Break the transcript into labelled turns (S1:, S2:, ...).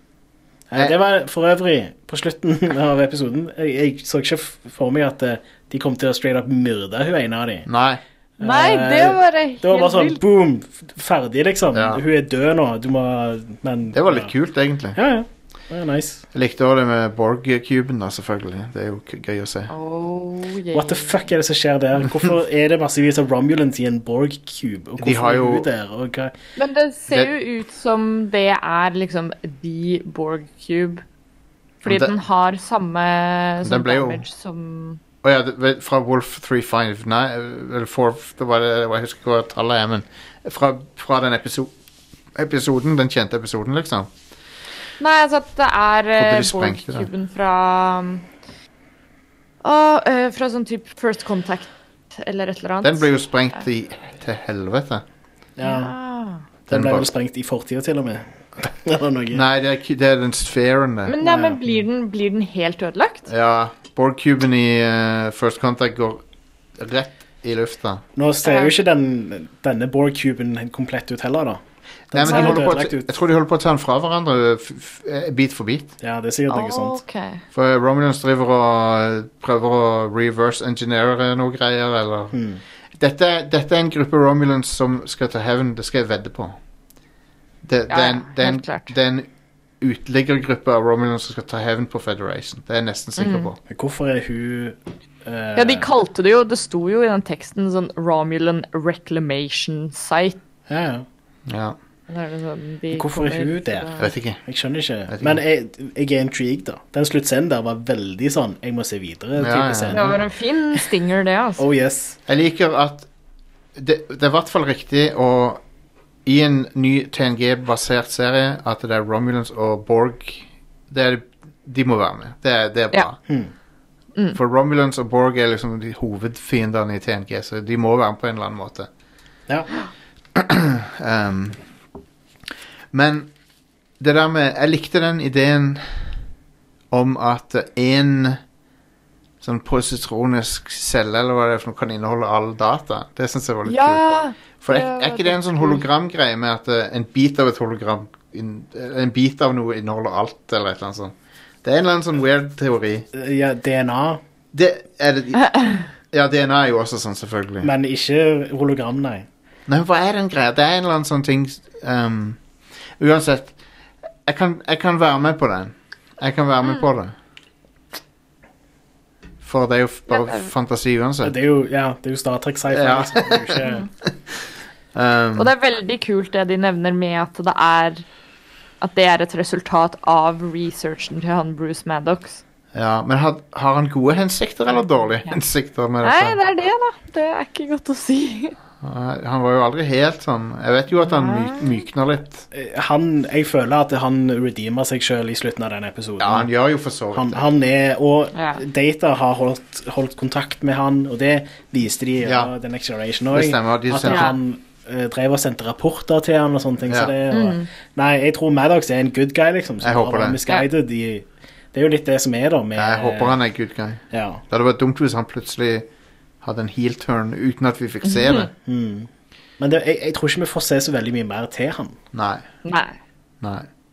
S1: Eh, Det var for øvrig, på slutten av episoden Jeg, jeg så ikke f- for meg at eh, de kom til å straight up myrde hun ene av dem.
S2: Nei.
S3: Nei, det var helt
S1: Eh, Det var bare sånn
S3: vilt.
S1: boom, f- ferdig, liksom.
S2: Ja.
S1: Hun er død nå, du må Men
S2: Det var litt
S1: ja.
S2: kult, egentlig.
S1: Ja, ja. Det var nice.
S2: Jeg likte også det med Borg-kuben, da, selvfølgelig. Det er jo k- gøy å se.
S3: Oh, yeah.
S1: What the fuck er det som skjer der? Hvorfor er det massevis av Romulans i en Borg-cube? Og
S2: De
S1: hvorfor
S2: har
S1: er
S2: jo-
S1: hun der? Og hva?
S3: Men det ser jo ut som det er liksom The Borg Cube. Fordi
S2: Men det-
S3: den har samme
S2: Den
S3: sånn
S2: ble jo-
S3: damage som
S2: Å ja, det, vel, fra Wolf 359 Nei, eller 4 det var det, Jeg husker ikke hva tallet er, men fra, fra den episo episoden, den kjente episoden, liksom.
S3: Nei, altså at det er eh,
S2: Trodde de
S3: Borg
S2: sprengte det.
S3: Cuben fra um, Å, eh, Fra sånn type First Contact eller et eller annet.
S2: Den ble jo sprengt i, til helvete.
S1: Ja,
S3: Ja.
S2: den
S1: den ble
S2: bare-
S1: vel sprengt i fortida, til og med. Eller noe.
S2: Nei, det er, ku- det er den sfæren der.
S3: Men, nei,
S1: Nei.
S3: men blir, den, blir den helt ødelagt?
S2: Ja, Borg-kuben i eh, First Contact går rett i lufta.
S1: Nå ser jo ikke den, denne Borg-cuben komplett ut heller, da. Den
S2: Nei, men de
S1: ser litt
S2: holder på,
S1: ødelagt
S2: å-
S1: ut.
S2: jeg tror de holder på å ta den fra hverandre f f eh, bit for bit.
S1: Ja, det er sikkert noe sånt.
S3: Ok.
S2: For Romulans driver og eh, prøver å reverse engineere noe greier, eller
S1: Hmm.
S2: dette, dette er en gruppe Romulans som skal ta hevn, det skal jeg vedde på. Det,
S3: Ja,
S2: det, er en,
S3: ja,
S2: det, er en,
S3: helt klart.
S2: det er en uteliggergruppe av Romulans som skal ta hevn på Federation. Det er jeg nesten sikker
S3: Mm.
S2: på.
S1: Men Hvorfor er hun eh,
S3: Ja, de kalte det jo Det sto jo i den teksten sånn Romulan Reclamation Site.
S1: ja, ja.
S2: Ja,
S3: Da er det sånn, de
S1: Hvorfor er
S3: kommer
S1: hun der?
S2: jeg vet ikke.
S1: Jeg skjønner ikke.
S2: vet ikke.
S1: Men jeg, jeg er intrigued, da. Den sluttscenen der var veldig sånn 'jeg må se videre'.
S2: Ja,
S1: type
S2: ja.
S3: fra-
S1: scene.
S3: Det var en fin stinger, det, altså.
S1: Oh yes.
S2: Jeg liker at det, det er i hvert fall riktig å I en ny TNG-basert serie at det er Romulans og Borg det er, De må være med. Det er, det er bra.
S1: Hmm.
S3: Mm.
S2: For Romulans og Borg er liksom de hovedfiendene i TNG, så de må være med på en eller annen måte.
S1: Ja.
S2: Um, men det der med Jeg likte den ideen om at én sånn positronisk celle eller hva det er for noe, kan inneholde all data. Det syns jeg var litt kult.
S3: Ja,
S2: For er,
S3: Det
S2: er
S3: var
S2: ikke det en sånn
S3: kult.
S2: hologramgreie med at eh, en bit av et hologram inn- eh, En bit av noe inneholder alt, eller et eller annet sånt? Det er en eller annen sånn weird teori.
S1: ja DNA,
S2: Det er det Ja, DNA er jo også sånn, selvfølgelig.
S1: men ikke hologram, nei.
S2: Nei, hva er den greia? Det er en eller annen sånn ting ehm, Uansett, jeg kan, jeg kan være med på den. Jeg kan være med på
S3: Mm.
S2: det. For det er jo f- bare
S3: Ja, det er-
S2: fantasi uansett.
S1: Det er jo, ja, det er jo Star Trek sci-fi.
S2: Ja.
S1: Liksom. Det er jo ikke-
S2: Ehm,
S3: Og det er veldig kult det de nevner med at det er At det er et resultat av researchen til han Bruce Maddox.
S2: ja, men har, har han gode hensikter eller dårlige
S3: Ja.
S2: hensikter med
S3: Nei,
S2: dette?
S3: det er det, da. Det er ikke godt å si.
S2: Nei, Han var jo aldri helt sånn Jeg vet jo at han my mykner litt.
S1: Han, jeg føler at han redeemer seg sjøl i slutten av den episoden.
S2: Ja, han gjør jo for så
S1: Han,
S2: vidt det.
S1: han er, og
S3: Ja.
S1: Data har holdt, holdt kontakt med han, og det viste de i
S2: Ja.
S1: ja. The Next Generation
S2: Det
S1: òg.
S2: stemmer. De
S1: At
S2: sendte-
S1: han eh, drev og sendte rapporter til han og sånne ting.
S2: Ja.
S1: Så det, og, Nei, jeg tror Maddox er en good guy, liksom. som
S2: Jeg håper
S1: bare var
S2: det.
S1: Misguided i, det er jo litt det som er, da. Med,
S2: Jeg håper han er good guy.
S1: Ja.
S2: Det hadde vært dumt hvis han plutselig hadde en heel turn uten at vi fikk se det.
S1: Mm. Men det, jeg, jeg tror ikke vi får se så veldig mye mer til han.
S2: Nei.
S3: Nei.
S2: nei.